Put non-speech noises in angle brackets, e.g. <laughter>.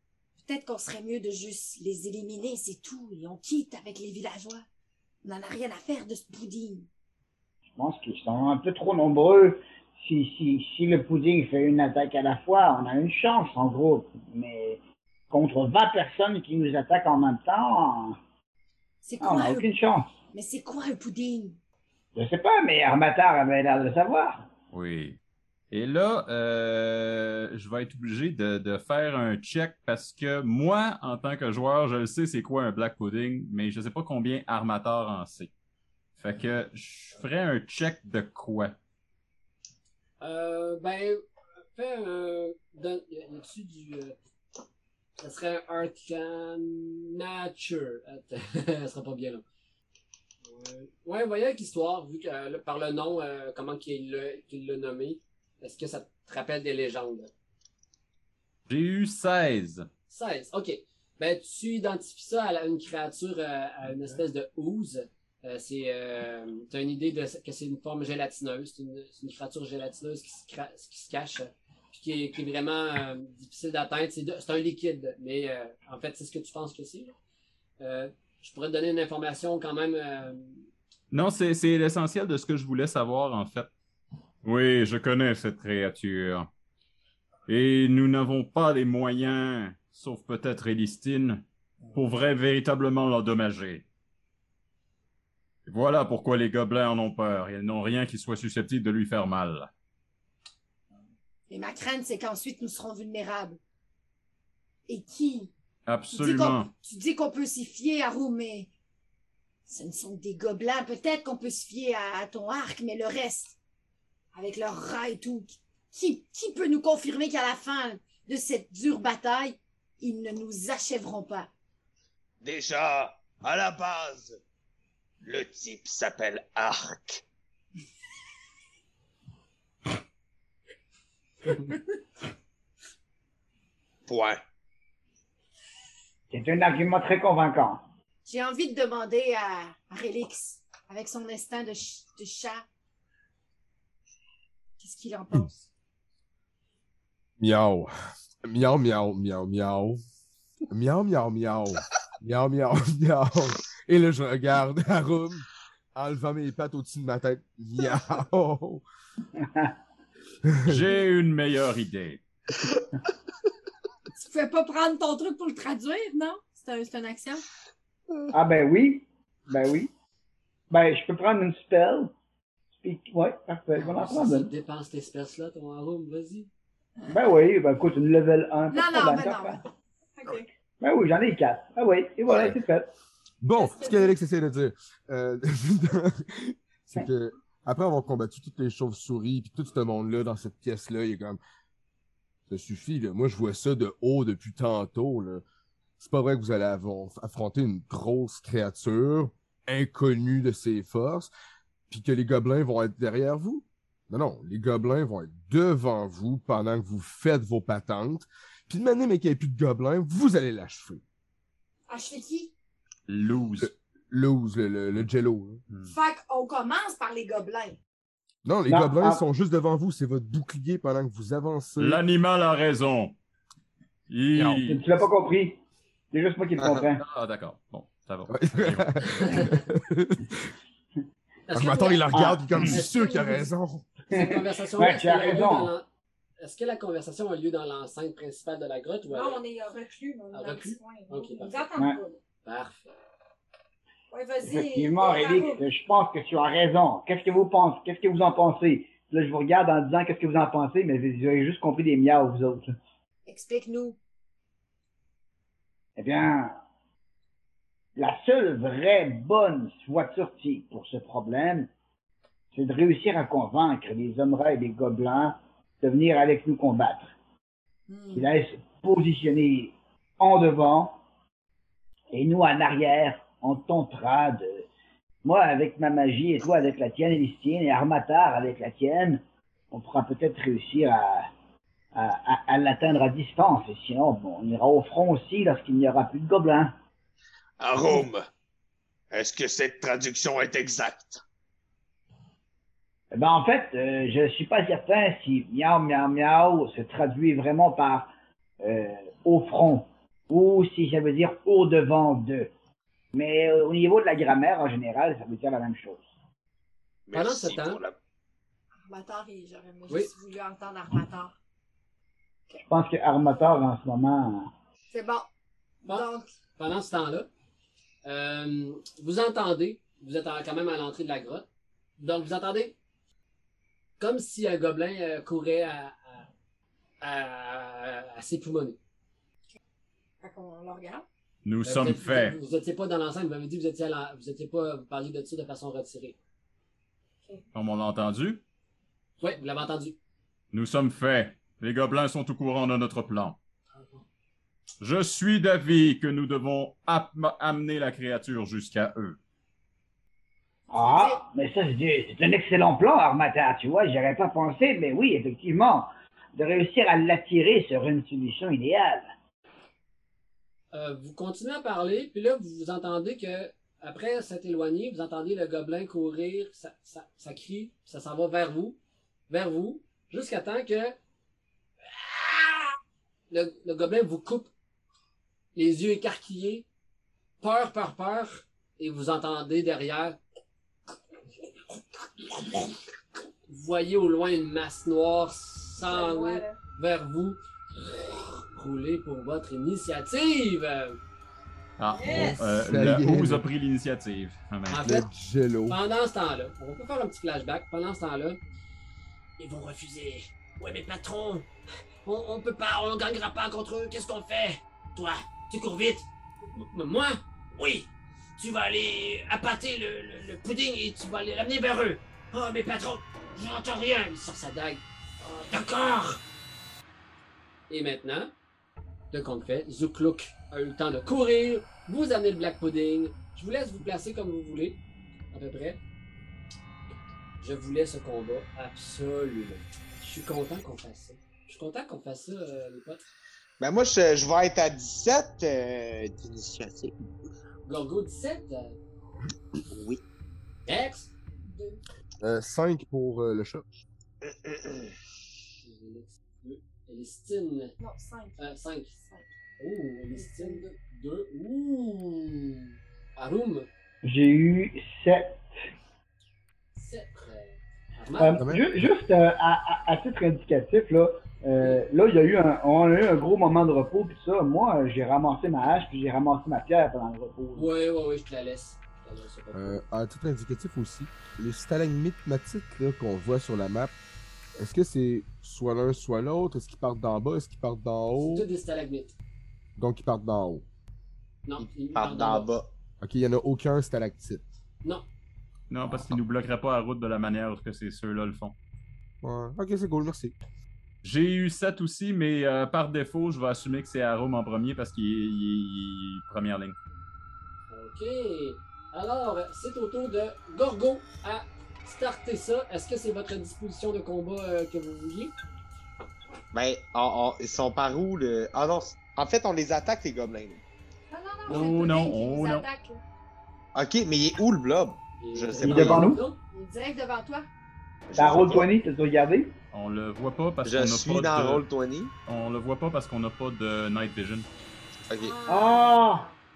Peut-être qu'on serait mieux de juste les éliminer, c'est tout, et on quitte avec les villageois. On n'en a rien à faire de ce pudding. Je pense qu'ils sont un peu trop nombreux. Si, si, si le pudding fait une attaque à la fois, on a une chance en groupe. Mais contre 20 personnes qui nous attaquent en même temps, C'est on quoi n'a un... aucune chance. Mais c'est quoi un pudding? Je sais pas, mais Armatar avait l'air de le savoir. Oui. Et là, euh, je vais être obligé de, de faire un check parce que moi, en tant que joueur, je le sais c'est quoi un black pudding, mais je sais pas combien Armator en sait. Fait que je ferai un check de quoi? Euh, ben, fais un. Don, y a- y a-tu du. euh, ça serait un Arcanature. Attends, <laughs> ça sera pas bien long. Euh, ouais, voyons avec histoire, vu que euh, le- par le nom, euh, comment qu'il l'a qu'il l'a nommé. Est-ce que ça te rappelle des légendes? J'ai eu 16. 16, ok. Ben, tu identifies ça à la- une créature, euh, à une espèce de ooze. Euh, c'est, euh, t'as une idée de, que c'est une forme gélatineuse. C'est une, c'est une créature gélatineuse qui se, cra- qui se cache, euh, puis qui est, qui est vraiment euh, difficile d'atteindre. C'est, de- c'est un liquide, mais euh, en fait, c'est ce que tu penses que c'est. là. Euh, je pourrais te donner une information quand même. euh, Non, c'est c'est l'essentiel de ce que je voulais savoir, en fait. Oui, je connais cette créature. Et nous n'avons pas les moyens, sauf peut-être Elistine, pour vrai véritablement l'endommager. Voilà pourquoi les gobelins en ont peur. Ils n'ont rien qui soit susceptible de lui faire mal. Et ma crainte, c'est qu'ensuite, nous serons vulnérables. Et qui? Tu dis qu'on- Absolument. Tu dis qu'on peut s'y fier à Roux, mais ce ne sont que des gobelins. Peut-être qu'on peut se fier à, à ton arc, mais le reste, avec leur rat et tout. Qui, qui peut nous confirmer qu'à la fin de cette dure bataille, ils ne nous achèveront pas? Déjà, à la base, le type s'appelle Arc. Point. C'est un argument très convaincant. J'ai envie de demander à, à Relix, avec son instinct de, ch- de chat, qu'est-ce qu'il en pense? Miaou. Miaou, miaou, miaou, miaou. Miaou, miaou, miaou. Miaou, miaou, miaou. Et là, je regarde Harum en levant mes pattes au-dessus de ma tête. Miaou. J'ai une meilleure idée. Tu pouvais pas prendre ton truc pour le traduire, non? C'est un, c'est une action? Ah ben oui. Ben oui. Ben, je peux prendre une spell. Speak- Ouais, parfait. Ben, Je vais en prendre Ça une. dépense tes espèces là ton room, vas-y. Ben oui, ben écoute, une level 1. Non, non, mais non. Ok. Ben oui, j'en ai 4. Ah oui, et voilà, Ouais. c'est fait. Bon, Est-ce que- ce qu'Alex essaie de dire, euh, <laughs> c'est que après avoir combattu toutes les chauves-souris puis tout ce monde-là dans cette pièce-là, il est comme ça suffit. Là. Moi, je vois ça de haut depuis tantôt. Là. C'est pas vrai que vous allez avon- affronter une grosse créature inconnue de ses forces, puis que les gobelins vont être derrière vous. Non, non, les gobelins vont être devant vous pendant que vous faites vos patentes. Puis de manière mais qu'il n'y ait plus de gobelins, vous allez l'achever. Ah, je fais qui? Lose. Lose, le, le, le jello. hein. là. Hmm. Fait qu'on commence par les gobelins. Non, les Non, gobelins ah. sont juste devant vous. C'est votre bouclier pendant que vous avancez. L'animal a raison. Il- Non. Tu tu l'as pas compris. C'est juste moi qui le comprends. Ah, d'accord. Bon, ça va. <laughs> Ouais. <laughs> Est-ce je que m'attends, il la la- regarde il est comme, Ah. c'est sûr qu'il a raison. cette conversation Ouais, est-ce tu as qu'elle a lieu raison. dans l'en- Est-ce que la conversation a lieu dans l'enceinte principale de la grotte ou à- Non, on est reclus, on est Ah, dans le reclus? petit coin. Ok, Ils parfait. attendent pas. Parfait. Ouais, vas-y. Effectivement, Rélix, je pense que tu as raison. Qu'est-ce que vous pensez? Qu'est-ce que vous en pensez? Là, je vous regarde en disant qu'est-ce que vous en pensez, mais vous avez juste compris des miaou, vous autres. Explique-nous. Eh bien, la seule vraie bonne voie de sortie pour ce problème, c'est de réussir à convaincre les hommes rats et les gobelins de venir avec nous combattre. Hmm. qui laisse positionner en devant et nous en arrière, on tentera de... Moi avec ma magie et toi avec la tienne, Elistine, et Armatar avec la tienne, on pourra peut-être réussir à, à, à- à l'atteindre à distance. Et sinon, bon, on ira au front aussi lorsqu'il n'y aura plus de gobelins. Arôme, est-ce que cette traduction est exacte? Eh Ben, en fait, euh, je suis pas certain si miaou miaou miaou se traduit vraiment par euh, au front ou si ça veut dire au devant de. Mais euh, au niveau de la grammaire en général, ça veut dire la même chose. Pendant ce Merci temps- pour la- Armator, et j'aurais moi Oui. juste voulu entendre Armator. Je pense que Armator en ce moment. hein. C'est bon. Bon. Donc, Pendant ce temps-là, euh, vous entendez, vous êtes en- quand même à l'entrée de la grotte, donc vous entendez comme si un gobelin euh, courait à, à, à- à s'époumoner. fait qu'on le regarde. Nous Euh, sommes vous êtes- faits. Vous n'étiez pas dans l'enceinte, vous m'avez dit que vous étiez, à la- vous étiez pas, vous parliez de ça de façon retirée. Comme on l'a entendu, Oui, vous l'avez entendu. nous sommes faits. Les gobelins sont au courant de notre plan. Je suis d'avis que nous devons am- amener la créature jusqu'à eux. Ah, mais ça, c'est du- c'est un excellent plan, Armator. Tu vois, j'y aurais pas pensé, mais oui, effectivement, de réussir à l'attirer serait une solution idéale. Euh, vous continuez à parler, puis là, vous entendez que, après s'être éloigné, vous entendez le gobelin courir, ça, ça, ça crie, puis ça s'en va vers vous, vers vous, jusqu'à temps que Ah! le, le gobelin vous coupe, les yeux écarquillés, peur, peur, peur, et vous entendez derrière. Vous voyez au loin une masse noire Ouais, sans là. vers vous. Roulez pour votre initiative. Ah, Yes! bon, euh, Ça y le est. Ouz a pris l'initiative. Ah, ben. En Le fait, jello. pendant ce temps-là, on peut faire un petit flashback. Pendant ce temps-là, ils vont refuser. Ouais, mais patron, on, on peut pas, on gagnera pas contre eux. Qu'est-ce qu'on fait Toi, tu cours vite. M- moi Oui. Tu vas aller appâter le, le- le pudding et tu vas aller l'amener vers eux. Oh, mais patron, J'entends rien, il sort sa dague. Oh, D'accord. Et maintenant, de compte fait, Zouklouk a eu le temps de courir, vous amenez le Black Pudding. Je vous laisse vous placer comme vous voulez, à peu près. Je voulais ce combat absolument. Je suis content qu'on fasse ça. Je suis content qu'on fasse ça, euh, les potes. Ben moi, je, je vais être à 17 euh, d'initiative. Gorgo 17, euh, Oui. Dex. Deux. 5 pour euh, le chat. Elistine. Non, cinq. Euh, 5. Cinq. Ouh, Elistine 2. Ouh. Arum. J'ai eu 7. 7. Euh, Armand. Quand même. ju- juste euh, à, à- à titre indicatif, là, euh, là, il y a eu un, on a eu un gros moment de repos, puis ça, moi, euh, j'ai ramassé ma hache, puis j'ai ramassé ma pierre pendant le repos. là. Ouais, ouais, ouais, je te la laisse. Je te la laisse, c'est pas grave. Euh, à titre indicatif aussi, les stalagmites matites là, qu'on voit sur la map, est-ce que c'est soit l'un soit l'autre Est-ce qu'ils partent d'en bas Est-ce qu'ils partent d'en haut C'est tout des stalagmites. Donc ils partent d'en haut. Non, il Par d'en bas. Ok, il n'y en a aucun stalactite. Non, parce qu'il nous bloquerait pas la route de la manière que c'est ceux-là le font. Ouais. Ok, c'est cool, merci. J'ai eu 7 aussi, mais euh, par défaut, je vais assumer que c'est Arum en premier parce qu'il est, il est- il est première ligne. Ok. Alors, c'est au tour de Gorgo à starter ça. Est-ce que c'est votre disposition de combat euh, que vous vouliez? Ben, en- en- ils sont par où, le... Ah non, c'est- en fait, on les attaque, les gobelins. là. Non, Oh non, non. non, c'est Pudding qui oh nous non. attaque, là. OK, mais il est où, le blob? Je sais Il est devant nous? Il est direct devant toi. Je Dans sais Roll pas. 20, t'as regardé? On le voit pas parce qu'on Je n'a suis pas dans de... Roll 20. On le voit pas parce qu'on n'a pas de night vision. OK. Ah!